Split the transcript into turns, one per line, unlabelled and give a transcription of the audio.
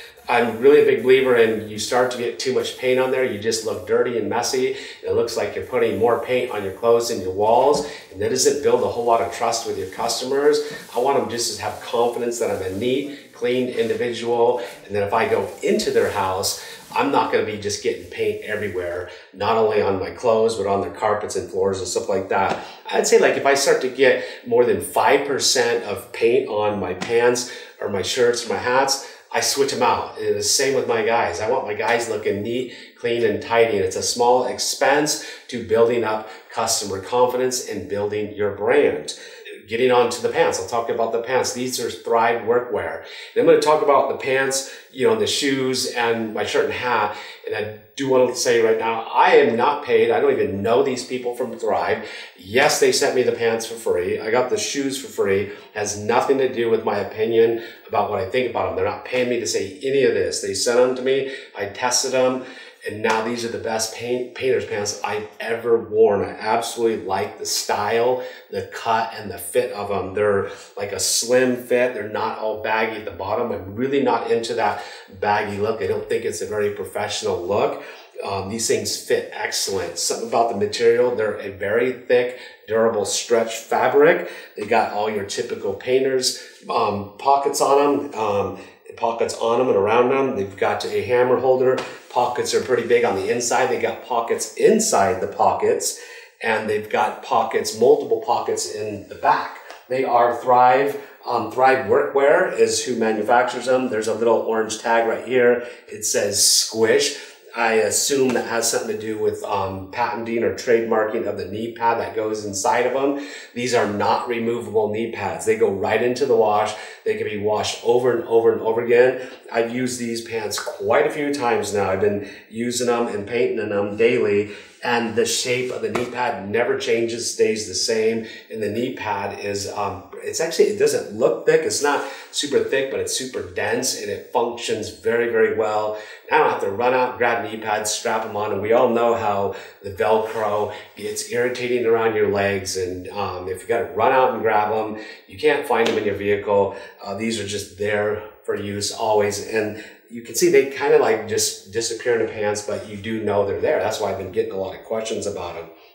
I'm really a big believer in you start to get too much paint on there, you just look dirty and messy. It looks like you're putting more paint on your clothes and your walls, and that doesn't build a whole lot of trust with your customers. I want them just to have confidence that I'm a neat, clean individual, and that if I go into their house, I'm not going to be just getting paint everywhere, not only on my clothes, but on their carpets and floors and stuff like that. I'd say like if I start to get more than 5% of paint on my pants or my shirts or my hats, I switch them out. And the same with my guys. I want my guys looking neat, clean, and tidy. And it's a small expense to building up customer confidence and building your brand. Getting on to the pants, I'll talk about the pants. These are Thrive workwear. And I'm going to talk about the pants, you know, the shoes and my shirt and hat. And I do want to say right now, I am not paid. I don't even know these people from Thrive. Yes, they sent me the pants for free. I got the shoes for free. It has nothing to do with my opinion about what I think about them. They're not paying me to say any of this. They sent them to me. I tested them. And now these are the best paint, painter's pants I've ever worn. I absolutely like the style, the cut, and the fit of them. They're like a slim fit. They're not all baggy at the bottom. I'm really not into that baggy look. I don't think it's a very professional look. Um, these things fit excellent. Something about the material, they're a very thick, durable stretch fabric. They got all your typical painters um, pockets on them. Um, pockets on them and around them. They've got a hammer holder. Pockets are pretty big on the inside. They got pockets inside the pockets and they've got pockets, multiple pockets in the back. They are Thrive. Um, Thrive Workwear is who manufactures them. There's a little orange tag right here. It says Squish. I assume that has something to do with um, patenting or trademarking of the knee pad that goes inside of them. These are not removable knee pads. They go right into the wash. They can be washed over and over and over again. I've used these pants quite a few times now. I've been using them and painting them daily and the shape of the knee pad never changes, stays the same. And the knee pad is, um, it's actually, it doesn't look thick. It's not super thick, but it's super dense and it functions very, very well. I don't have to run out, grab knee pads, strap them on. And we all know how the Velcro gets irritating around your legs. And um, if you got to run out and grab them, you can't find them in your vehicle. Uh, these are just there for use always. And you can see they kind of like just disappear in the pants, but you do know they're there. That's why I've been getting a lot of questions about them.